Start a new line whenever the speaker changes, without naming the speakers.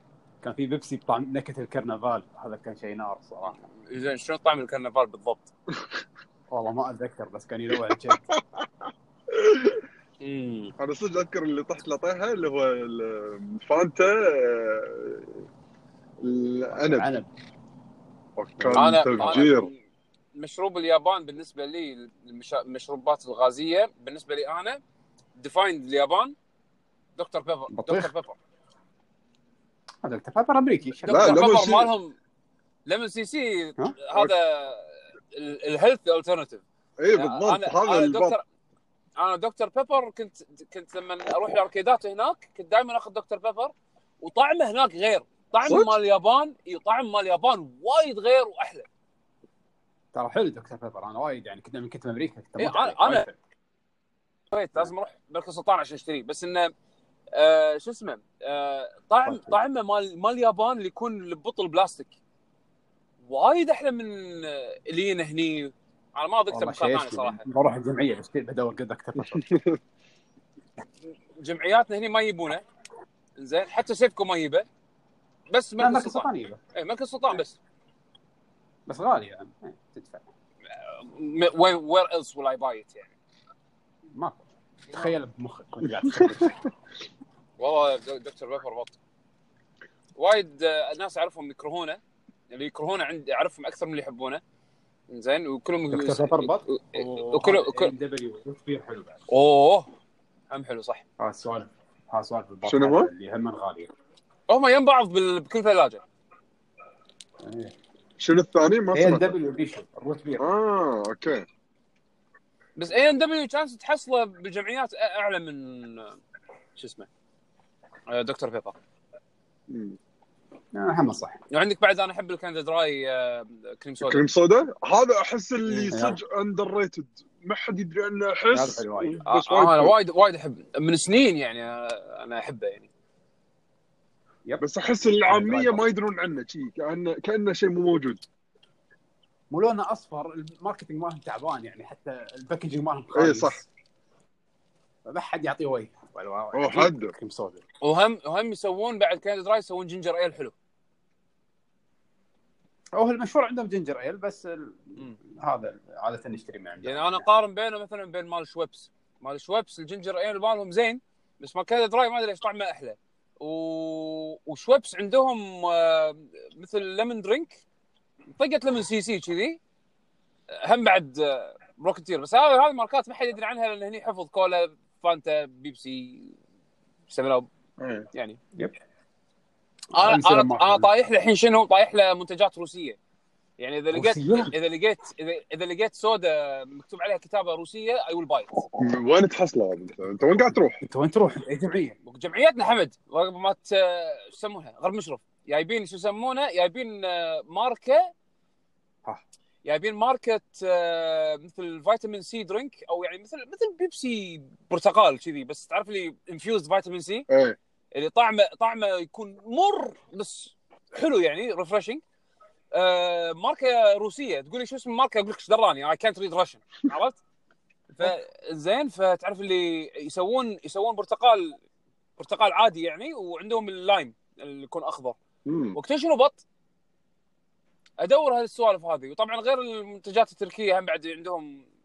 كان في بيبسي بطعم نكهه الكرنفال هذا كان شيء نار صراحه
زين شنو طعم الكرنفال بالضبط؟
والله ما اتذكر بس كان يلوع الجد
انا صدق اذكر اللي طحت لطيها اللي هو الفانتا آه، العنب
عنب
كان تفجير
أنا مشروب اليابان بالنسبه لي المشا- المشروبات الغازيه بالنسبه لي انا ديفايند اليابان دكتور بيبر
بطيخ.
دكتور بيبر
هذا بيبر امريكي شكله.
لا،
دكتور
ليمون
بيبر
سي-
مالهم ليمون سي سي
ها؟
هذا الهيلث الترناتيف
اي إيه، بالضبط هذا البط
آه، دكتور انا دكتور بيبر كنت كنت لما اروح الاركيدات هناك كنت دائما اخذ دكتور بيبر وطعمه هناك غير طعم
صدق؟
مال اليابان إي، طعم مال اليابان وايد غير واحلى
ترى حلو دكتور بيبر انا وايد يعني كنت من كنت بامريكا كنت
إيه،
أموت عليه.
أنا- أنا-
وايد.
بيت لازم اروح بركه سلطان عشان اشتريه بس انه آه شو اسمه آه طعم طعمه مال مال اليابان اللي يكون ببطل بلاستيك وايد احلى من آه، اللي ينا هني انا ما ذقته
والله
مكان
شيء
ثاني صراحه
بروح الجمعيه بشتري بدور قد دكتور بيبر
جمعياتنا هني ما يجيبونه زين حتى سيفكو ما يجيبه بس
لا،
مركز
مركز
سلطان
سلطانية
اي مركز سلطان بس
بس غالي يعني إيه، تدفع
وير ايلس ويل اي باي ات يعني
ماكو تخيل بمخك وانت قاعد تسوي.
والله د- دكتور بيبر بط وايد آه، ناس اعرفهم يكرهونه اللي يكرهونه عند اعرفهم اكثر من اللي يحبونه زين وكلهم إيه،
دكتور بيبر بط
وكله- وكله-
دبليو كبير حلو بعد
اوه هم حلو صح
ها السوالف ها سوالف البط
شنو هو؟
اللي هم غاليه
هم يم بعض بال- بكل ثلاجه
إيه.
شنو الثاني ما
اي ان
سمعت
دبليو بيشو الروت بير
اه اوكي
بس اي ان دبليو كانت تحصله بالجمعيات أ- اعلى من آه، شو اسمه آه، دكتور بيبر
مم.
هم صح
وعندك بعد انا احب الكندا دراي آه، كريم سودا
كريم صودا هذا احس اللي
مم.
صدق اندر ريتد ما حد يدري عنه
هذا
احس
حلو وايد.
آه،
بس
آه، انا
وايد
وايد وايد احب من سنين يعني آه، انا احبه يعني
بس احس العاميه ما يدرون عنه شيء كانه كانه شيء مو موجود
مو لونه اصفر الماركتنج مالهم تعبان يعني حتى الباكجنج مالهم
إيه،
خايس
صح.
ما حد يعطيه وجه
أوه، حد.
كريم سودا
وهم وهم يسوون بعد كندا دراي يسوون جينجر ايل حلو
هو المشهور عندهم جينجر ايل بس ال...
مم.
هذا عاده نشتري من عنده
يعني انا قارن بينه مثلا بين مال شويبس مال شويبس الجينجر ايل مالهم زين بس مال كندا دراي ما ادري ايش طعمه احلى و... وشويبس عندهم آه، مثل ليمون درينك طقه ليمون سي سي كذي هم بعد آه، روكتير بس هذا هذه الماركات ما حد يدري عنها لان هني حفظ كولا فانتا بيبسي سفن أب،
إيه.
يعني
يب.
انا
أمثلة
انا
ما
انا
أحب.
طايح له الحين شنو طايح له منتجات روسيه يعني اذا لقيت
روسية؟
اذا لقيت اذا اذا لقيت سودا مكتوب عليها كتابه روسيه اي ويل باي
وين تحصله هذا انت؟ انت وين قاعد تروح؟
انت وين تروح؟ إيه، اي جمعيه
جمعيتنا حمد رغم ما ت- شو يسمونها غرب مشرف جايبين شو يسمونه جايبين آه، ماركه
ها.
جايبين ماركه آه، مثل فيتامين سي درينك او يعني مثل مثل بيبسي برتقال كذي بس تعرف لي انفيوزد فيتامين سي
ايه
اللي طعمه يعني طعمه يكون مر بس حلو يعني ريفرشنج آه ماركه روسيه تقول لي شو اسم الماركه اقول لك ايش دراني اي كانت ريد راشن عرفت؟ فزين فتعرف اللي يسوون يسوون برتقال برتقال عادي يعني وعندهم اللايم اللي يكون اخضر
مم.
وقت شنو بط؟ ادور هالسوالف هذه وطبعا غير المنتجات التركيه هم بعد عندهم